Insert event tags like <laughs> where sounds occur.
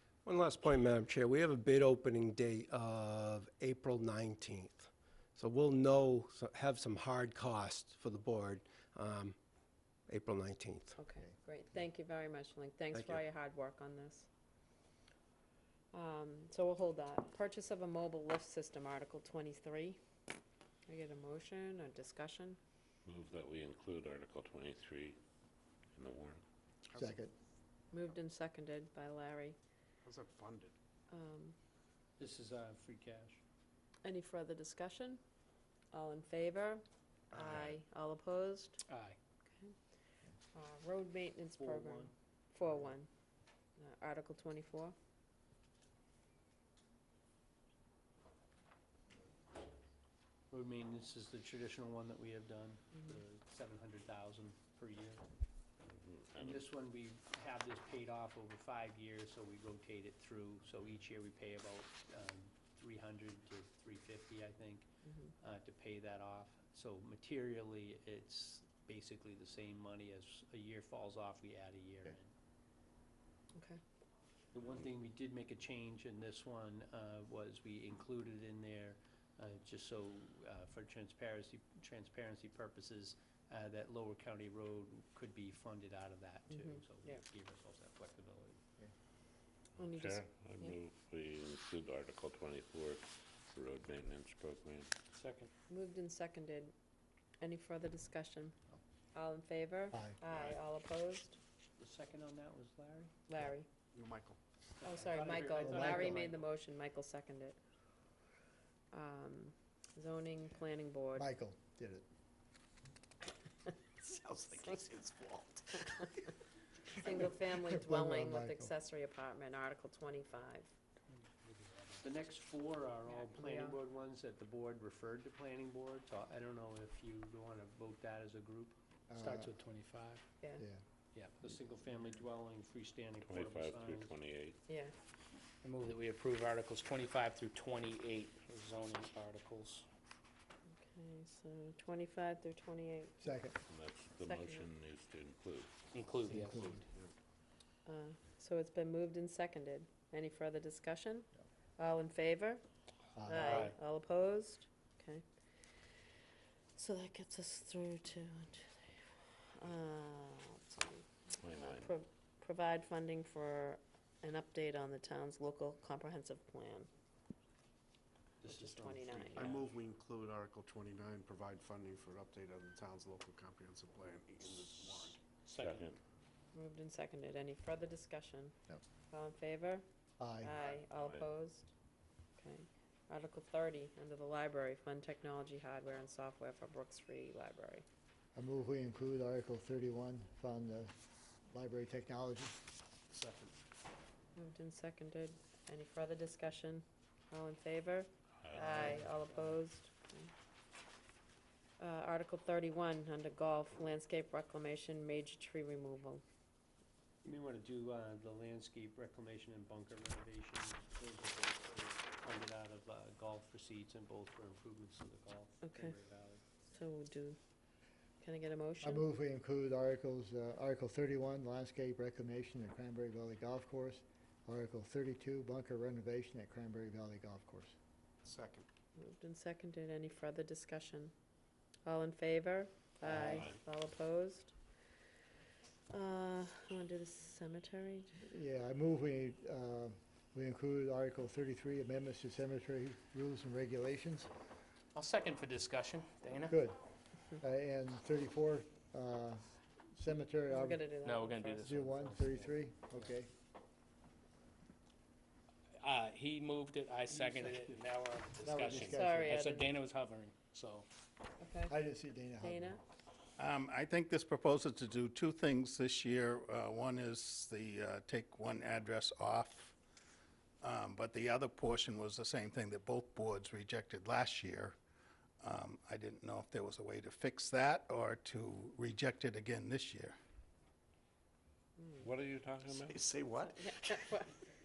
One last point, Madam Chair. We have a bid opening date of April 19th. So we'll know, so- have some hard costs for the board, um, April 19th. Okay, great. Thank you very much, Link. Thanks Thank for all you. your hard work on this. Um, so we'll hold that. Purchase of a mobile lift system, Article twenty-three. I get a motion, a discussion? Move that we include Article 23 in the warrant. Second. Moved and seconded by Larry. How's that funded? Um, This is, uh, free cash. any further discussion? All in favor? Aye. All opposed? Aye. Uh, road maintenance Four program. one. Four one. Uh, Article twenty-four. Road maintenance is the traditional one that we have done, the seven hundred thousand per year. And this one, we have this paid off over five years, so we rotate it through. So each year, we pay about um, 300 to 350, I think, Mm-hmm. uh, to pay that off. So materially, it's basically the same money as a year falls off, we add a year in. Okay. The one thing we did make a change in this one uh, was we included in there, uh, just so uh, for transparency, transparency purposes, uh, that Lower County Road could be funded out of that too. Mhm, So we yeah. gave ourselves that flexibility. Any dis- Chair, I yeah. move we include Article 24 for road maintenance program. Second. Moved and seconded. Any further discussion? All in favor? Aye. Aye, all opposed? The second on that was Larry? Larry. You, Michael. <laughs> Oh, sorry, thought every- I Michael. thought Larry everyone- made the motion, Michael seconded. Um, Zoning Planning Board. Michael did it. Sounds like it's his fault. Single-family Well done, dwelling with Michael. accessory apartment, Article twenty-five. The next four are all Yeah, planning yeah. board ones that the board referred to planning board, so I don't know if you want to vote that as a group. Starts with 25. Yeah, Uh, Yeah, Yeah. the single-family dwelling, freestanding portable 25 through signs. 28. yeah. I move that we approve Articles 25 through 28, as zoning articles. Okay, so twenty-five through twenty-eight. Second. And that's, the Second. motion is to include. Include, yes. Include. Uh, So it's been moved and seconded. Any further discussion? All in favor? Aye. All opposed? Okay. So that gets us through to, one, two, three, four. Uh, let's see. Wait, Uh, wait. pro- Provide funding for an update on the town's local comprehensive plan, This which is on free 29. I move we include Article 29, provide funding for an update on the town's local comprehensive plan in this warrant. Second. Moved and seconded. Any further discussion? No. All in favor? Aye. All Aye. opposed? Okay. Article 30, under the library, fund technology, hardware, and software for Brooks Free Library. I move we include Article thirty-one from the library technology. Second. Moved and seconded. Any further discussion? All in favor? Aye. All opposed? Okay. Uh, Article thirty-one, under golf, landscape reclamation, major tree removal. You may want to do uh, the landscape reclamation and bunker renovation. Those are both Funded out of uh, golf receipts and both for improvements to the golf. in Okay. Granbury Valley. So we'll do, can I get a motion? I move we include Articles, uh, Article thirty-one, landscape reclamation at Cranberry Valley Golf Course. Article thirty-two, bunker renovation at Cranberry Valley Golf Course. Second. Moved and seconded. Any further discussion? All in favor? Aye. All opposed? Uh, I want to do the cemetery. Yeah, I move we, uh, we include Article thirty-three, amendments to cemetery rules and regulations. I'll second for discussion. Dana? Good. Uh, And 34, uh, cemetery, We're ob- gonna do that. No, we're one gonna do first. this do one, 33, okay. Uh, He moved it, I seconded it, and now we're Now on we're discussion. discussing. Sorry, I I said didn't- Dana was hovering, so. Okay. I didn't see Dana Hubble. Dana? <laughs> Um, I think this proposal to do two things this year. Uh, One is the, uh, take one address off, Um, but the other portion was the same thing that both boards rejected last year. Um, I didn't know if there was a way to fix that or to reject it again this year. What are you talking about? Say what?